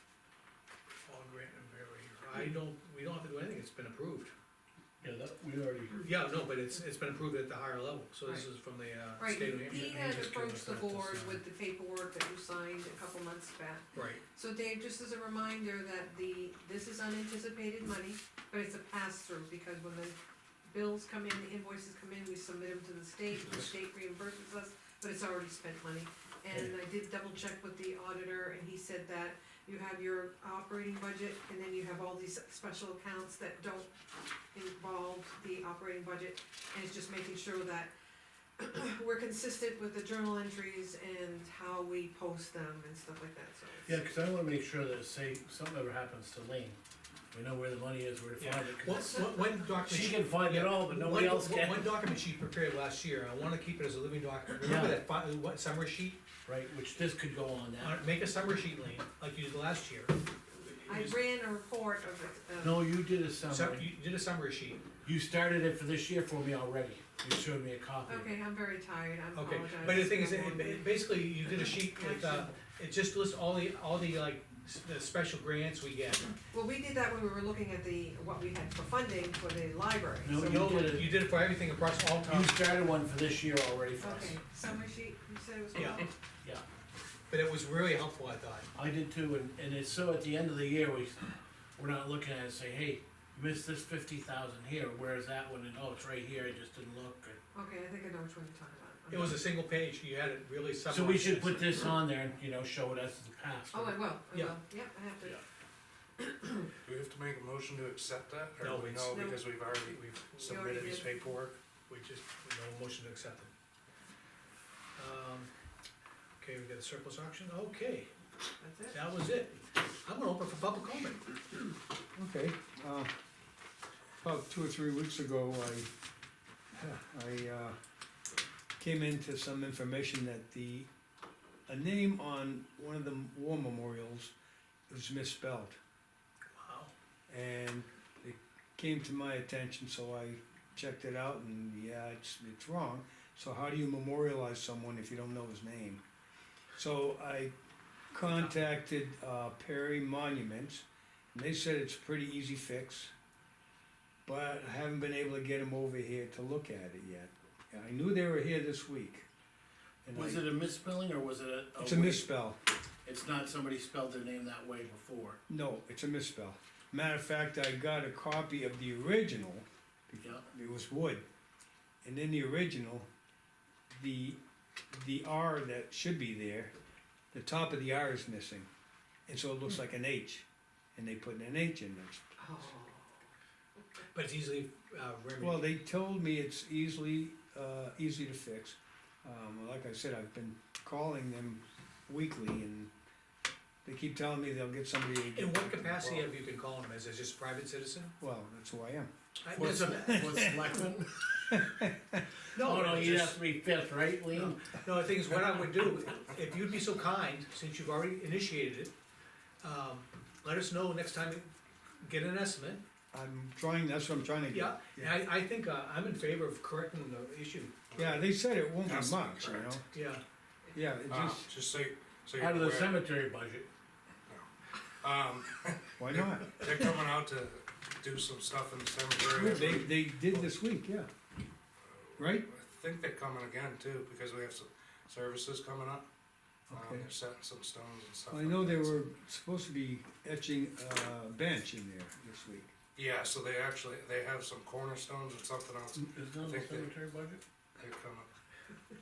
I don't, we don't have to do anything, it's been approved. Yeah, that, we already. Yeah, no, but it's, it's been approved at the higher level, so this Right. is from the, uh, Right, state of New he Hampshire. had just give us approached the that to board sign. with the paperwork that you signed a couple months back. Right, So Dave, just as a reminder that the, this is unanticipated money, but it's a pass-through, because when the bills come in, the invoices come in, we submit them to the state, the state reimburses us, but it's already spent money. And I did double check with the auditor, and he said that you have your operating budget, and then you have all these special accounts that don't involve the operating budget, and it's just making sure that we're consistent with the journal entries and how we post them and stuff like that, so. it's- Yeah, cause I wanna make sure that say something ever happens to Lean, we know where the money is, where to yeah. find it. 'cause Well, one- one document. She can find it all, but nobody One- else can. One document she prepared last year, I wanna keep it as a living document, remember Yeah. that fi- what, summary sheet? Right, which this could go on Uh, that. Make a summary sheet, Lean, like you did last year. I Just- ran a report of it, uh, No, you did a So, summary, you did a summary sheet, you started it for this year for me already, you showed me a copy. okay, I'm very tired, I okay, apologize. but the thing is, I'm it- on- it- basically, you did a sheet with, uh, it just lists all the, all the, like, s- the special grants we get. Well, we did that when we were looking at the, what we had for funding for the library, No, so- you No, did it. you did it for everything across all You towns, started one for this year already for us, Okay, summary sheet, you said it was. Yeah. yeah, but it was really helpful, I thought. I did too, and, and it's so at the end of the year, we, we're not looking at it and say, hey, you missed this fifty thousand here, where is that one, and oh, it's right here, I just didn't look, or Okay, I think I know which one you're talking about. It was a single page, you had it really summarized. So we should put this on there and, you know, show it as the past. Oh, I will, I Yeah. will, yeah, I have to, Yeah. Do we have to make a motion to accept that, No, or do we it's- know, No. because we've already, We we've already submitted this did. paperwork? We just, no motion to accept it. Um, Okay, we got a surplus auction, okay, that's it. that was it. I'm gonna open for public comment. Okay, uh, about two or three weeks ago, I, I, uh, came into some information that the, a name on one of the war memorials was misspelled. Wow, And it came to my attention, so I checked it out and yeah, it's, it's wrong. So how do you memorialize someone if you don't know his name? So I contacted, uh, Perry Monuments and they said it's a pretty easy fix. But I haven't been able to get them over here to look at it yet. I knew they were here this week. and Was I- it a misspelling or was it a? It's a misspell. It's not somebody spelled their name that way before, No, it's a misspell. Matter of fact, I got a copy of the original. yeah, It was wood. And in the original, the, the R that should be there, the top of the R is missing. And so it looks Hmm. like an H, and they put an H in there. Oh, but it's easily uh, remedied. Well, they told me it's easily, uh, easy to fix. Um, like I said, I've been calling them weekly and they keep telling me they'll get somebody to get. In what back to me. capacity have you been calling them, as a just private citizen? Well, that's who I am. I- What's that's a- selectmen? Oh, no, it's you'd just- have to be fifth, right, Liam? No, the thing is, what I would do, if you'd be so kind, since you've already initiated it, um, let us know next time, you get an estimate. I'm trying, that's what I'm trying to get. Yeah, and I, I think, uh, I'm in favor of correcting the issue, Yeah, they said it won't be That's much, you know, correct. yeah. yeah, it Uh, just, Just say, so you're Out of the aware, cemetery budget, um, why not? they're coming out to do some stuff in the They, cemetery. they did this week, yeah. Right? I think they're coming again too, because we have some services coming up. Um, Okay. they're setting some stones and stuff. I like know they that, so- were supposed to be etching a bench in there this week. Yeah, so they actually, they have some cornerstones and something else, is that the Think that- cemetery budget? they're coming.